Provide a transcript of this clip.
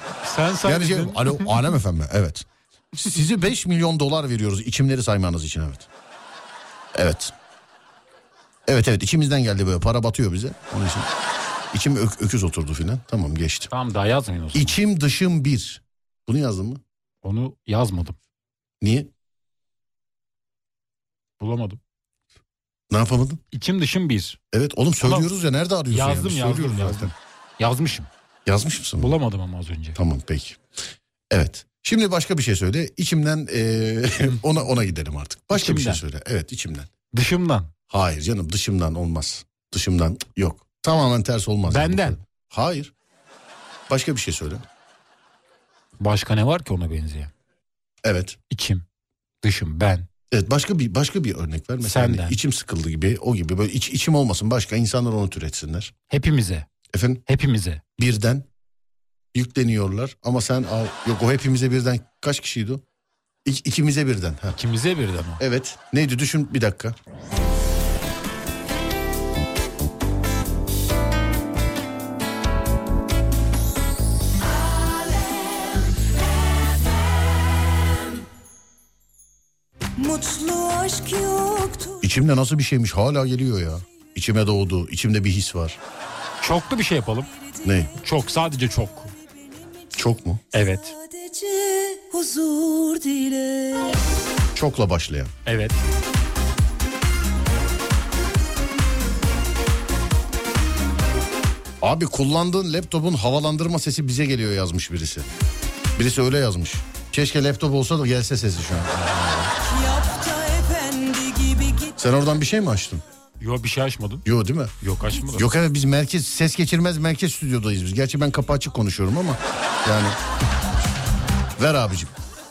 Sen yani sadece şey, alo Alem efendim evet. Size 5 milyon dolar veriyoruz içimleri saymanız için evet. Evet. Evet evet içimizden geldi böyle para batıyor bize. Onun için içim ök- öküz oturdu filan. Tamam geçti. Tamam daha yazmayın o zaman. İçim dışım bir. Bunu yazdın mı? Onu yazmadım. Niye? Bulamadım. Ne yapamadın? İçim dışım bir. Evet oğlum söylüyoruz ya nerede arıyorsun? yani? Yazdım Biz yazdım söylüyoruz yazdım. Yazmışım. Yazmış mısın? Bulamadım ama az önce. Tamam peki. Evet. Şimdi başka bir şey söyle. İçimden eee, ona ona gidelim artık. Başka bir şey İçimden. söyle. Evet içimden. Dışımdan. Hayır canım dışımdan olmaz. Dışımdan cık, yok. Tamamen ters olmaz. yani. Benden. Hayır. Başka bir şey söyle. Başka ne var ki ona benzeyen? Evet. İçim, dışım, ben. Evet başka bir başka bir örnek ver. Mesela hani Senden. içim sıkıldı gibi o gibi böyle iç, içim olmasın başka insanlar onu türetsinler. Hepimize, Efendim hepimize. birden yükleniyorlar ama sen al. Yok o hepimize birden kaç kişiydi o? İk, ikimize birden. Ha. İkimize birden o. Evet. Neydi düşün bir dakika. Mutlu aşk yoktur İçimde nasıl bir şeymiş hala geliyor ya. İçime doğdu. içimde bir his var. Çoklu bir şey yapalım. Ne? Çok, sadece çok. Çok mu? Evet, sadece huzur dile Çokla başlayan. evet. Abi kullandığın laptopun havalandırma sesi bize geliyor yazmış birisi. Birisi öyle yazmış. Keşke laptop olsa da gelse sesi şu an. Yap da efendi gibi git Sen oradan bir şey mi açtın? Yo bir şey açmadım. Yo değil mi? Yok açmadım. Yok evet biz merkez ses geçirmez merkez stüdyodayız biz. Gerçi ben kapı açık konuşuyorum ama yani. Ver abicim.